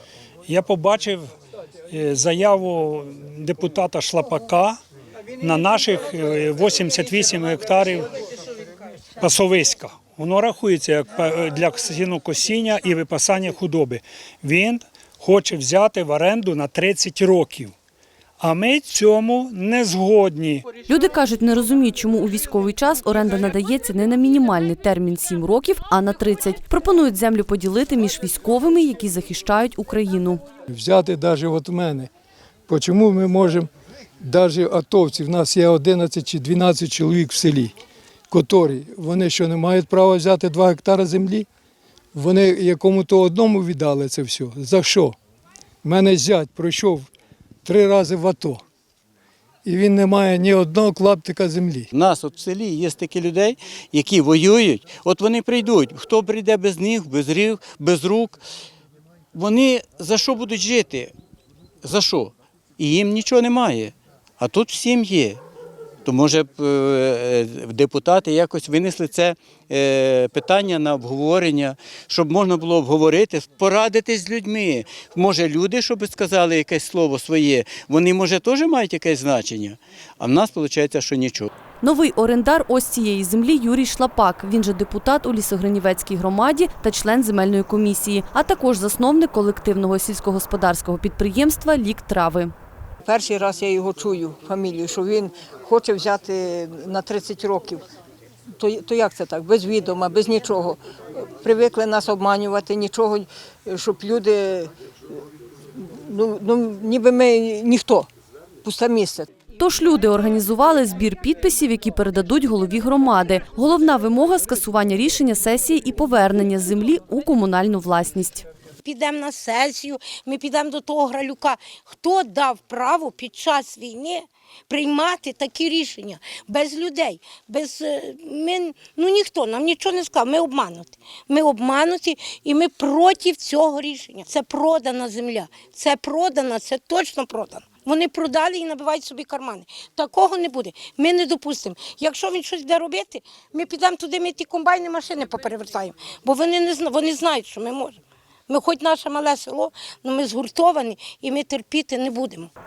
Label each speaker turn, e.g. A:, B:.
A: я побачив е, заяву депутата Шлапака на наших е, 88 гектарів пасовиська. Воно рахується як па- для сінокосіння і випасання худоби. Він хоче взяти в оренду на 30 років. А ми цьому не згодні.
B: Люди кажуть, не розуміють, чому у військовий час оренда надається не на мінімальний термін 7 років, а на 30. Пропонують землю поділити між військовими, які захищають Україну.
C: взяти навіть от мене. Чому ми можемо, навіть атовці, в нас є 11 чи 12 чоловік в селі, котрі, вони що не мають права взяти 2 гектари землі? Вони якому-то одному віддали це все. За що? У мене зять пройшов три рази в АТО. І він не має ні одного клаптика землі.
D: У нас от в селі є такі людей, які воюють. От вони прийдуть. Хто прийде без ніг, без ріг, без рук, вони за що будуть жити? За що? І їм нічого немає. А тут всім є. То може б е, депутати якось винесли це е, питання на обговорення, щоб можна було обговорити, порадитись з людьми. Може, люди, щоб сказали якесь слово своє, вони може теж мають якесь значення. А в нас виходить, що нічого.
B: Новий орендар ось цієї землі Юрій Шлапак. Він же депутат у Лісогринівецькій громаді та член земельної комісії, а також засновник колективного сільськогосподарського підприємства Лік трави.
E: Перший раз я його чую, фамілію, що він хоче взяти на 30 років. То, то як це так? Без відома, без нічого. Привикли нас обманювати, нічого, щоб люди, ну, ну ніби ми ніхто, пусте місце.
B: Тож люди організували збір підписів, які передадуть голові громади. Головна вимога скасування рішення сесії і повернення землі у комунальну власність.
F: Підемо на сесію, ми підемо до того Гралюка. Хто дав право під час війни приймати такі рішення без людей? Без е, ми, ну ніхто нам нічого не сказав. Ми обмануті. Ми обмануті і ми проти цього рішення. Це продана земля. Це продана, це точно продано. Вони продали і набивають собі кармани. Такого не буде. Ми не допустимо. Якщо він щось буде робити, ми підемо туди, ми ті комбайни машини поперевертаємо. Бо вони не вони знають, що ми можемо. Ми хоч наше мале село, але ми згуртовані і ми терпіти не будемо.